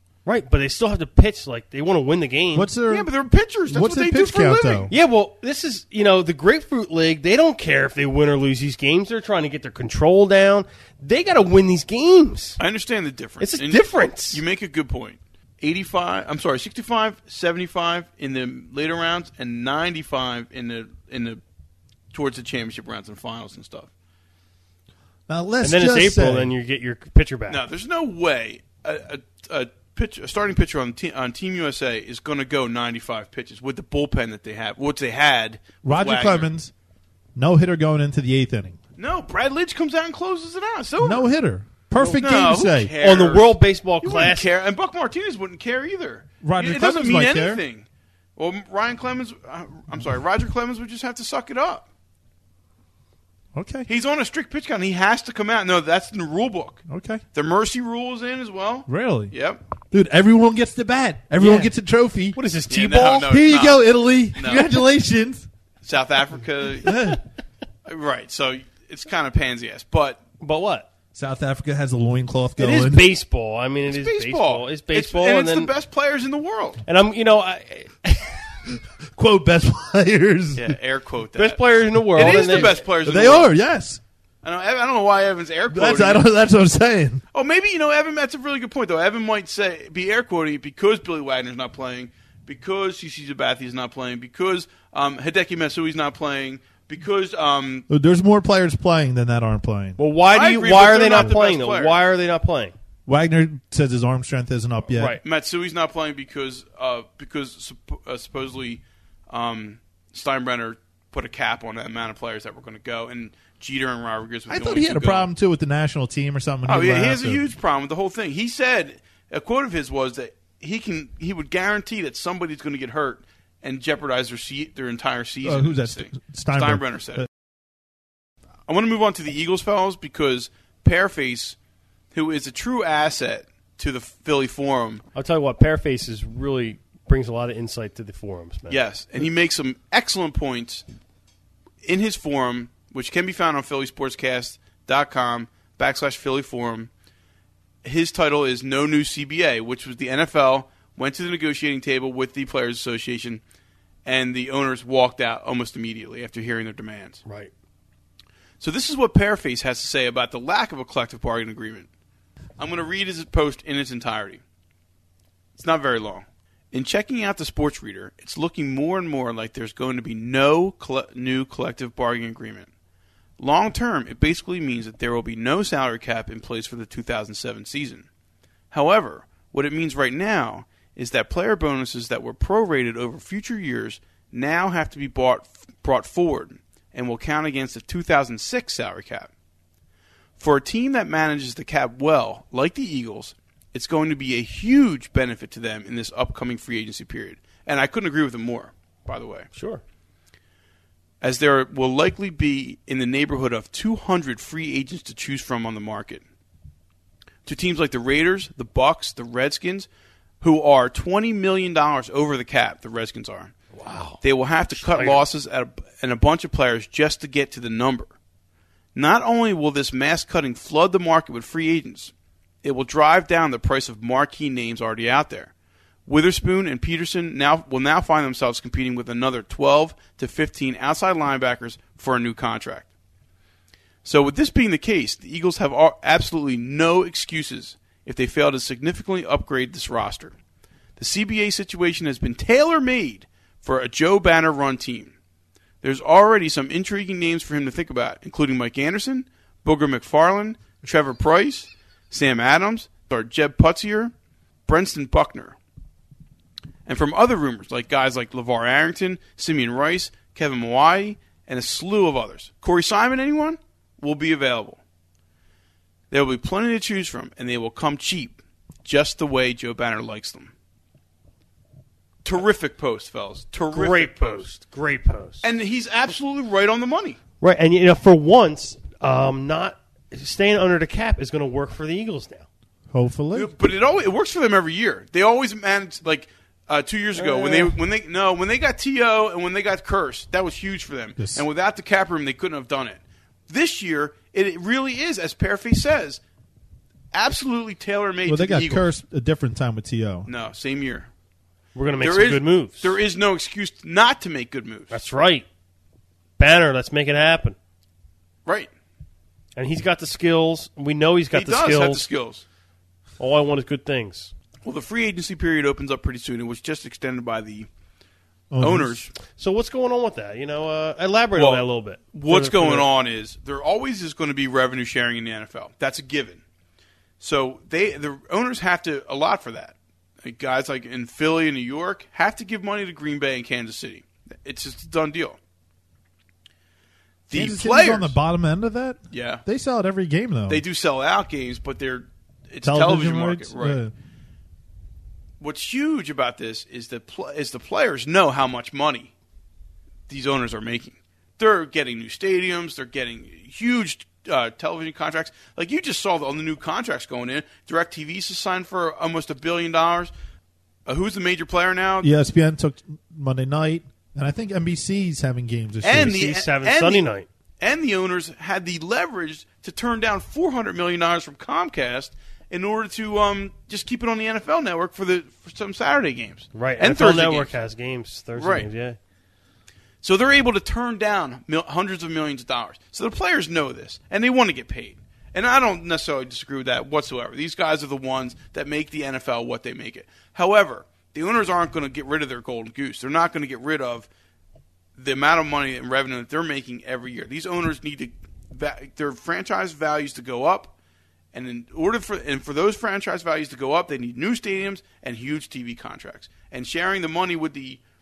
Right, but they still have to pitch like they want to win the game. What's their? yeah, but they're pitchers. That's what's what their they do pitch for a count living. though? Yeah, well, this is you know the Grapefruit League. They don't care if they win or lose these games. They're trying to get their control down. They got to win these games. I understand the difference. It's a And difference. You make a good point. 85, I'm sorry, 65, 75 in the later rounds and 95 in the in the towards the championship rounds and finals and stuff. Now let's and then it's just April. say- Then you get your pitcher back. No, there's no way a a, a, pitch, a starting pitcher on team, on Team USA is going to go 95 pitches with the bullpen that they have, which they had. with Roger Wagner. Clemens, no hitter going into the eighth inning. No, Brad Lidge comes out and closes it out. So No hitter. Perfect No, game who say. cares? on the World Baseball You wouldn't Classic. care, and Buck Martinez wouldn't care either. Roger it doesn't Clemens mean might care. anything. Well, Ryan Clemens, uh, I'm sorry, Roger Clemens would just have to suck it up. Okay. He's on a strict pitch count. He has to come out. No, that's in the rule book. Okay. The mercy rule is in as well. Really? Yep. Dude, everyone gets the bat. Everyone Yeah. gets a trophy. What is this Yeah, T-ball? no, Here you it's go, not. Italy. No. Congratulations. South Africa. Uh, right. So it's kind of pansy ass, but But what? South Africa has a loincloth It going. is baseball. I mean, it is baseball. baseball. It's baseball, and, and, it's then the best players in the world. and I'm you know I, Quote best players. Yeah, air quote that. best players in the world. It is and the they- best players. in They the world. are, yes. I don't, I don't know why Evan's air quoting. That's I it. don't, that's what I'm saying. Oh, maybe you know Evan. That's a really good point, though. Evan might say be air quoting it because Billy Wagner's not playing, because CC Sabathia's not playing, because um, Hideki Matsui's not playing, because um, Oh, There's more players playing than that aren't playing. Well, why I do you? agree, Why but are they they're not, not the playing best though? player. Why are they not playing? Wagner says his arm strength isn't up yet. Right. Matsui's not playing because uh, because supp- uh, supposedly um, Steinbrenner put a cap on the amount of players that were going to go, and Jeter and Rodriguez. Was I the thought only he had two a going. problem too with the national team or something. when Oh yeah, he left, has a or- huge problem with the whole thing. He said a quote of his was that he can he would guarantee that somebody's going to get hurt and jeopardize their se- their entire season. Uh, who's that? Thing. Steinbrenner. Uh, Steinbrenner said. it. I want to move on to the Eagles, fellas, because Pearface, who is a true asset to the Philly Forum, I'll tell you what. Pairface is really brings a lot of insight to the forums, man. yes, and he makes some excellent points in his forum, which can be found on phillysportscast.com backslash Philly Forum. His title is No New CBA, which was the NFL went to the negotiating table with the Players Association, and the owners walked out almost immediately after hearing their demands. Right. So this is what Pearface has to say about the lack of a collective bargaining agreement. I'm going to read his post in its entirety. It's not very long. In checking out the sports reader, it's looking more and more like there's going to be no colle- new collective bargaining agreement. Long term, it basically means that there will be no salary cap in place for the 2007 season. However, what it means right now is that player bonuses that were prorated over future years now have to be bought, brought forward and will count against the 2006 salary cap. For a team that manages the cap well, like the Eagles, it's going to be a huge benefit to them in this upcoming free agency period. And I couldn't agree with him more, by the way Sure. as there will likely be in the neighborhood of 200 free agents to choose from on the market. To teams like the Raiders, the Bucks, the Redskins, who are 20 million dollars over the cap, the Redskins are. Wow. They will have to cut losses at a, and a bunch of players just to get to the number. Not only will this mass cutting flood the market with free agents, it will drive down the price of marquee names already out there. Witherspoon and Peterson now will now find themselves competing with another 12 to 15 outside linebackers for a new contract. So, with this being the case, the Eagles have a- absolutely no excuses if they fail to significantly upgrade this roster. The CBA situation has been tailor made for a Joe Banner run team. There's already some intriguing names for him to think about, including Mike Anderson, Booger McFarland, Trevor Price, Sam Adams, or Jeb Putzier, Brenston Buckner. And from other rumors, like guys like LeVar Arrington, Simeon Rice, Kevin Mawai, and a slew of others. Corey Simon, anyone, will be available. There will be plenty to choose from, and they will come cheap, just the way Joe Banner likes them. Terrific post, fellas. Terrific Great post. Great post. and he's absolutely right on the money. Right, and you know, for once, um, not staying under the cap is going to work for the Eagles now. Hopefully, But it always it works for them every year. They always manage like uh, two years ago when they when they no when they got To and when they got Curse that was huge for them. Yes. And without the cap room, they couldn't have done it. This year, it, it really is, as Parafe says, absolutely tailor made. well, to they got the Eagles. cursed a different time with To. No, same year. We're going to make There some is- good moves. There is no excuse not to make good moves. That's right, Banner. Let's make it happen. right. And he's got the skills. We know he's got he the does skills. have the skills. All I want is good things. Well, the free agency period opens up pretty soon. It was just extended by the Owners. owners. So what's going on with that? You know, uh, elaborate Well, on that a little bit. What's For the- for going the- on is there always is going to be revenue sharing in the NFL. That's a given. So they the owners have to allot for that. Like guys like in Philly and New York have to give money to Green Bay and Kansas City. It's just a done deal. The Kansas City's players, on the bottom end of that. yeah, They sell it every game though. they do sell out games, but they're it's television, market, rights, right? yeah. What's huge about this is the pl- is the players know how much money these owners are making. They're getting new stadiums. They're getting huge uh, television contracts. Like you just saw the, on the new contracts going in. DirecTV's is signed for almost a billion dollars. Uh, who's the major player now? ESPN took Monday night, and I think NBC's having games this And year. the NBC's having and Sunday the- night. And the owners had the leverage to turn down four hundred million dollars from Comcast in order to um, just keep it on the NFL Network for the for some Saturday games, Right, And NFL Thursday Network games. has games Thursday Right. games. Yeah, So they're able to turn down mil- hundreds of millions of dollars. So the players know this, and they want to get paid. And I don't necessarily disagree with that whatsoever. These guys are the ones that make the NFL what they make it. However, the owners aren't going to get rid of their golden goose. They're not going to get rid of the amount of money and revenue that they're making every year. These owners need to va- their franchise values to go up, and in order for and for those franchise values to go up, they need new stadiums and huge TV contracts. And sharing the money with the